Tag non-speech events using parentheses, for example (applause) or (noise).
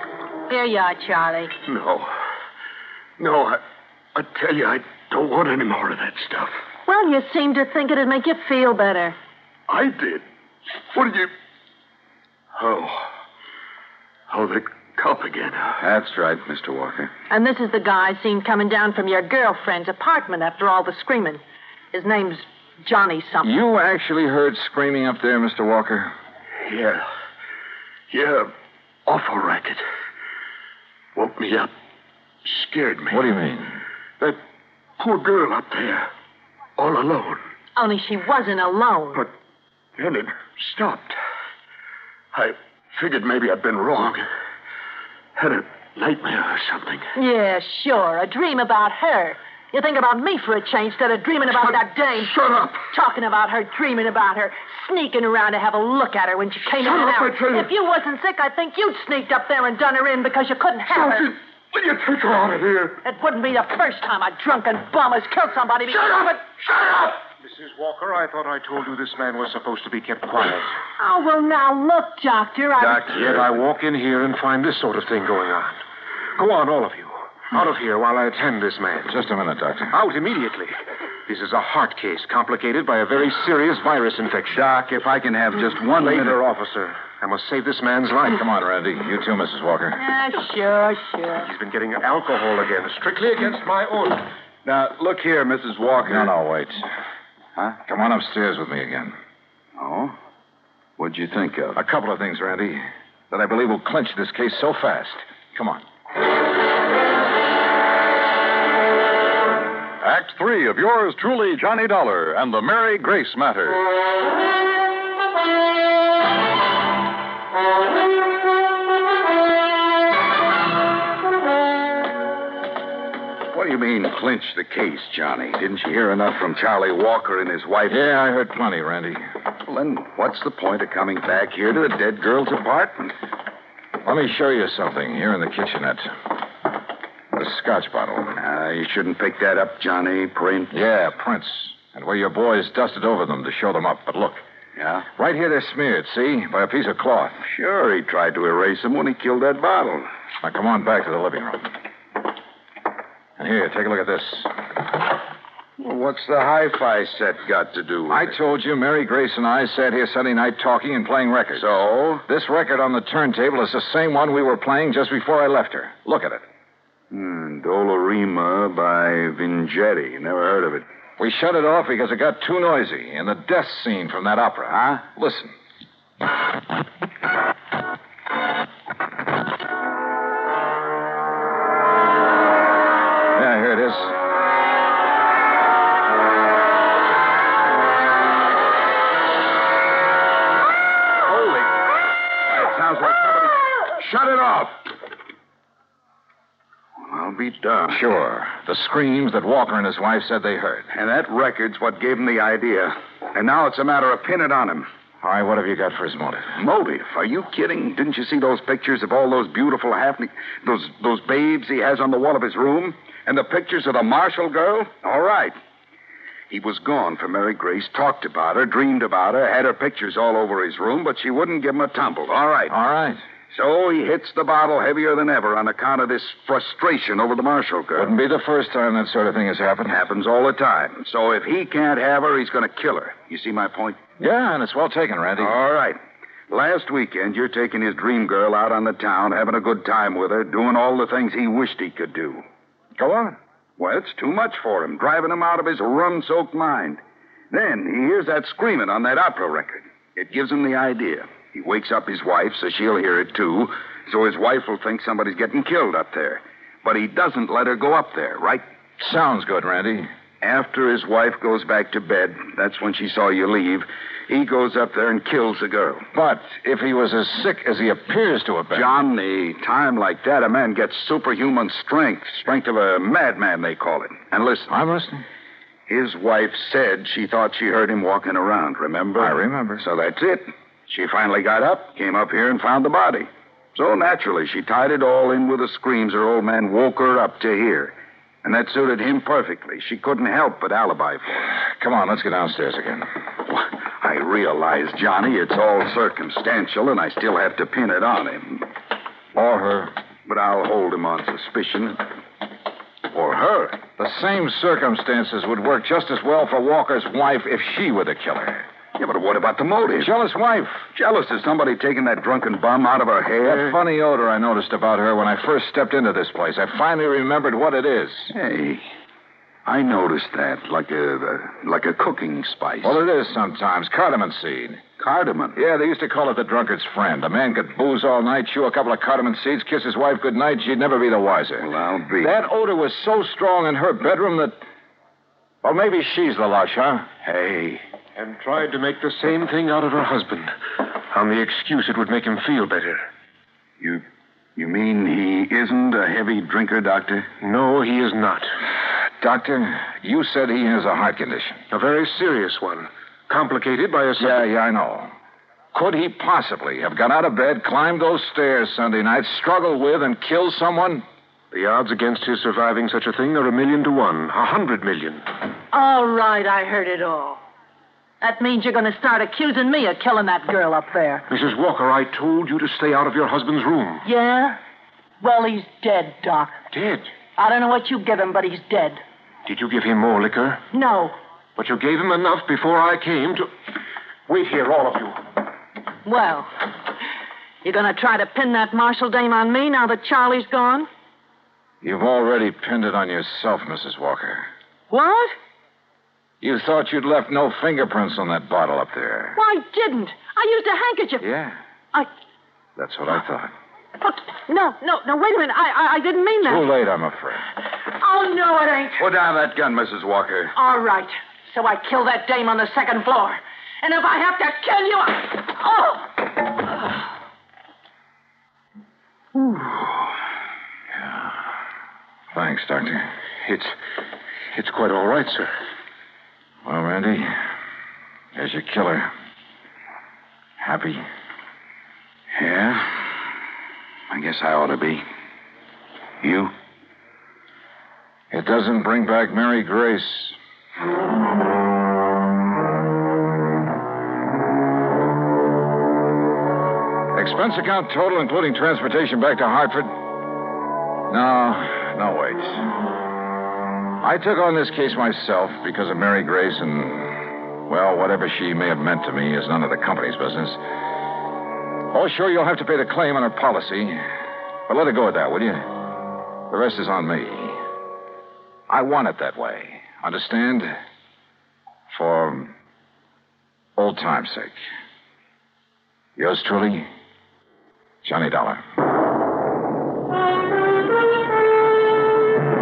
There you are, Charlie. No. No, I, I tell you, I don't want any more of that stuff. Well, you seem to think it'd make you feel better. I did. What did you. Oh. Oh, the cop again. That's right, Mr. Walker. And this is the guy seen coming down from your girlfriend's apartment after all the screaming. His name's Johnny something. You actually heard screaming up there, Mr. Walker? Yeah. Yeah. Awful racket. Woke me up. Scared me. What do you mean? That poor girl up there. All alone. Only she wasn't alone. But then it stopped. I figured maybe I'd been wrong. Had a nightmare or something. Yeah, sure. A dream about her. You think about me for a change instead of dreaming about that dame. Shut up! Talking about her, dreaming about her, sneaking around to have a look at her when she came Shut in and up, out. I tell you. If you wasn't sick, I think you'd sneaked up there and done her in because you couldn't have her. Sergeant, will you take her out of here? It wouldn't be the first time a drunken bum has killed somebody. Shut up! Shut up! Mrs. Walker, I thought I told you this man was supposed to be kept quiet. Oh, well, now look, Doctor. I... Doctor. Yet I walk in here and find this sort of thing going on. Go on, all of you. Out of here while I attend this man. Just a minute, Doctor. Out immediately. This is a heart case complicated by a very serious virus infection. Doc, if I can have just one Later, minute. officer. I must save this man's life. Come on, Randy. You too, Mrs. Walker. Yeah, Uh, sure, sure. He's been getting alcohol again, strictly against my order. Now, look here, Mrs. Walker. No, no, wait. Huh? Come on upstairs with me again. Oh? What'd you think of? A couple of things, Randy, that I believe will clinch this case so fast. Come on. Act three of yours truly, Johnny Dollar and the Mary Grace Matter. What do you mean, clinch the case, Johnny? Didn't you hear enough from Charlie Walker and his wife? Yeah, I heard plenty, Randy. Well, then what's the point of coming back here to the dead girl's apartment? Let me show you something here in the kitchenette. The scotch bottle. Uh, you shouldn't pick that up, Johnny. Print. Yeah, prints. And where your boys dusted over them to show them up. But look, Yeah? right here they're smeared, see? By a piece of cloth. Sure, he tried to erase them when he killed that bottle. Now, come on back to the living room. And here, take a look at this. Well, what's the hi-fi set got to do with I it? told you Mary Grace and I sat here Sunday night talking and playing records. So? This record on the turntable is the same one we were playing just before I left her. Look at it. Hmm, Dolorima by Vingetti. Never heard of it. We shut it off because it got too noisy and the death scene from that opera. Huh? Listen. Yeah, here it is. (laughs) Holy... That sounds like somebody... Shut it off! I'll be darned. Sure. The screams that Walker and his wife said they heard. And that record's what gave him the idea. And now it's a matter of pinning it on him. All right, what have you got for his motive? Motive? Are you kidding? Didn't you see those pictures of all those beautiful half those those babes he has on the wall of his room? And the pictures of the Marshall girl? All right. He was gone for Mary Grace, talked about her, dreamed about her, had her pictures all over his room, but she wouldn't give him a tumble. All right. All right. So he hits the bottle heavier than ever on account of this frustration over the Marshall girl. Wouldn't be the first time that sort of thing has happened. Happens all the time. So if he can't have her, he's going to kill her. You see my point? Yeah, and it's well taken, Randy. All right. Last weekend, you're taking his dream girl out on the town, having a good time with her, doing all the things he wished he could do. Go on. Well, it's too much for him, driving him out of his rum soaked mind. Then he hears that screaming on that opera record. It gives him the idea. He wakes up his wife, so she'll hear it too, so his wife will think somebody's getting killed up there. But he doesn't let her go up there, right? Sounds good, Randy. After his wife goes back to bed, that's when she saw you leave, he goes up there and kills the girl. But if he was as sick as he appears to have been. Johnny, time like that, a man gets superhuman strength. Strength of a madman, they call it. And listen, I'm listening. his wife said she thought she heard him walking around, remember? I remember. So that's it. She finally got up, came up here, and found the body. So naturally, she tied it all in with the screams her old man woke her up to hear. And that suited him perfectly. She couldn't help but alibi for it. Come on, let's get downstairs again. I realize, Johnny, it's all circumstantial, and I still have to pin it on him. Or her. But I'll hold him on suspicion. Or her. The same circumstances would work just as well for Walker's wife if she were the killer. Yeah, but what about the motive? Jealous wife. Jealous of somebody taking that drunken bum out of her hair? That funny odor I noticed about her when I first stepped into this place. I finally remembered what it is. Hey, I noticed that, like a uh, like a cooking spice. Well, it is sometimes. Cardamom seed. Cardamom. Yeah, they used to call it the drunkard's friend. A man could booze all night, chew a couple of cardamom seeds, kiss his wife goodnight, she'd never be the wiser. Well, I'll be. That odor was so strong in her bedroom that. Well, maybe she's the lush, huh? Hey. And tried to make the same thing out of her husband on the excuse it would make him feel better. You. You mean he isn't a heavy drinker, Doctor? No, he is not. Doctor, you said he has a heart condition. A very serious one, complicated by a. Yeah, yeah, I know. Could he possibly have got out of bed, climbed those stairs Sunday night, struggled with, and killed someone? The odds against his surviving such a thing are a million to one, a hundred million. All right, I heard it all. That means you're going to start accusing me of killing that girl up there. Mrs. Walker, I told you to stay out of your husband's room. Yeah? Well, he's dead, Doc. Dead. I don't know what you give him, but he's dead. Did you give him more liquor? No. But you gave him enough before I came to. Wait here, all of you. Well, you're going to try to pin that Marshall dame on me now that Charlie's gone? You've already pinned it on yourself, Mrs. Walker. What? You thought you'd left no fingerprints on that bottle up there. Why didn't? I used a handkerchief. Yeah, I. that's what I thought. But, no, no, no, wait a minute. I, I, I didn't mean that. Too late, I'm afraid. Oh, no, it ain't. Put down that gun, Mrs. Walker. All right. So I kill that dame on the second floor. And if I have to kill you, I... Oh! Thanks, Doctor. It's. It's quite all right, sir. Well, Randy, there's your killer. Happy? Yeah? I guess I ought to be. You? It doesn't bring back Mary Grace. Expense account total, including transportation back to Hartford. No, no, wait. I took on this case myself because of Mary Grace and, well, whatever she may have meant to me is none of the company's business. Oh, sure, you'll have to pay the claim on her policy. But let it go at that, will you? The rest is on me. I want it that way. Understand? For old time's sake. Yours truly, Johnny Dollar.